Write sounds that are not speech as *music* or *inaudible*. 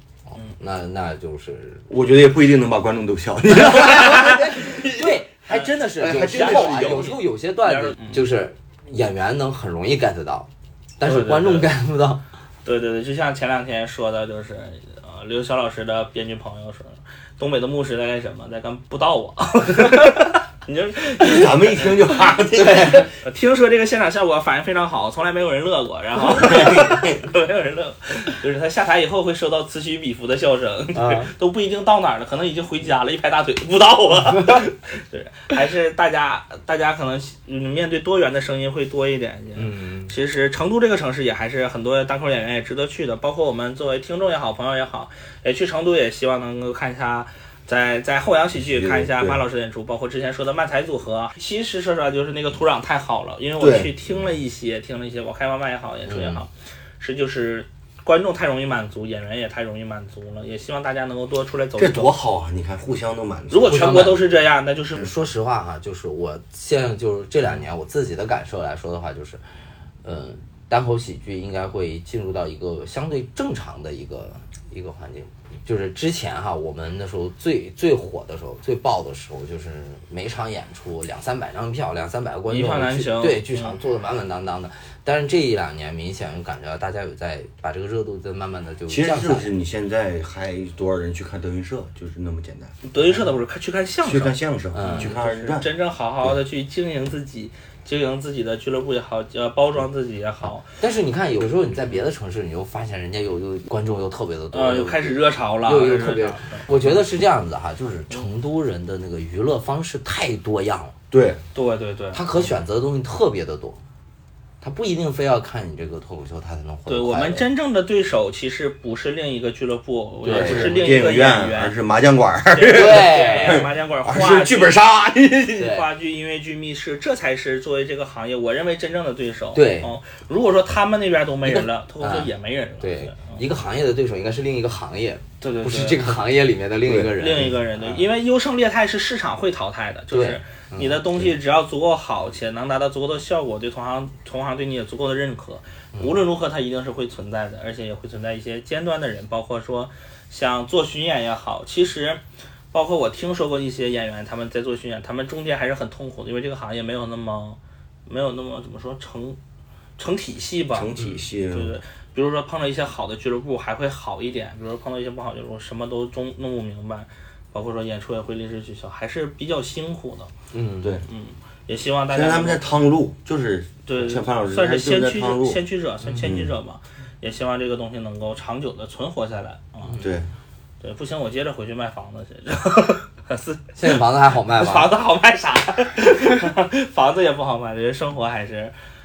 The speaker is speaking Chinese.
哦那那就是我觉得也不一定能把观众 *laughs* 逗笑，你知道吗？对，还真的是哎有还时真的候啊，是有有嗯时候有些段子就是演员能很容易 get 到，但是对对观众 *laughs* 对 get 不到。对对对，就像前两天说的，就是呃，刘晓老师的编剧朋友说，东北的牧师在干什么？在干布道啊。 *laughs* 你就是呃咱们一听就哈， *laughs* 听说这个现场效果反应非常好，从来没有人乐过，然后没有人乐过，就是他下台以后会收到此起彼伏的笑声，就是啊都不一定到哪儿了，可能已经回家了，一拍大腿布道啊， *laughs* 就是还是大家大家可能嗯面对多元的声音会多一点，嗯嗯，其实成都这个城市也还是很多单口演员也值得去的，包括我们作为听众也好，朋友也好，也去成都也希望能够看一下。在在后阳喜剧对看一下对马老师的演出，包括之前说的漫才组合。其实说实话，就是那个土壤太好了，因为我对去听了一些，听了一些，我开外卖也好，演出也好，嗯是就是观众太容易满足，演员也太容易满足了。也希望大家能够多出来走一这走。多好啊！你看，互相都满足。如果全国都是这样，那就是说实话哈，就是我现在就是这两年我自己的感受来说的话，就是，呃，单口喜剧应该会进入到一个相对正常的一个一个环境。就是之前哈，我们那时候最最火的时候，最爆的时候，就是每场演出两三百张票，两三百个观众一票难去求对嗯剧场做的满满当当的。但是这一两年明显感觉到大家有在把这个热度在慢慢的就其实降下就来。是你现在还多少人去看德云社，就是那么简单。德云社的不是看去看相去声，嗯看相声，去看二人转，真正好好的去经营自己，经营自己的俱乐部也好，呃，包装自己也好，但是你看，有时候你在别的城市，你就发现人家有有观众又特别的多，呃，又开始热潮了，又又是特别，我觉得是这样子哈，就是成都人的那个娱乐方式太多样了，对，对对对，他可选择的东西特别的多，他不一定非要看你这个脱口秀他才能获得对我快乐们真正的对手其实不是另一个俱乐部，也对不是是另一电个影演院，而员，是麻将馆儿，对麻将馆、而话 *laughs* 是剧剧本杀。 *laughs* 对话剧、音乐剧、密室，这才是作为这个行业，我认为真正的对手。对嗯，如果说他们那边都没 *laughs* 人了，脱口秀啊也没人了，对嗯一个行业的对手应该是另一个行业，对对，不是对这个行业里面的另一个人，另一个人对，因为优胜劣汰是市场会淘汰的，就是对你的东西只要足够好且能达到足够的效果，对同行同行对你有足够的认可，无论如何它一定是会存在的，而且也会存在一些尖端的人，包括说像做巡演也好，其实。包括我听说过一些演员，他们在做巡演，他们中间还是很痛苦的，因为这个行业没有那么，没有那么怎么说成成体系吧，成体系就是比如说碰到一些好的俱乐部还会好一点，比如说碰到一些不好的俱乐部什么都中弄不明白，包括说演出也会临时取消，还是比较辛苦的。嗯，对，也希望大现家在他能们够在趟路，就是对像潘老师，算他是就是先在驱趟者，路，嗯先驱者算先驱者吧。也希望这个东西能够长久的存活下来啊、对，对，不行我接着回去卖房子去。 *laughs* 是现在 *laughs* 房子还好卖吗？房子好卖啥？房子也不好卖，这生活还是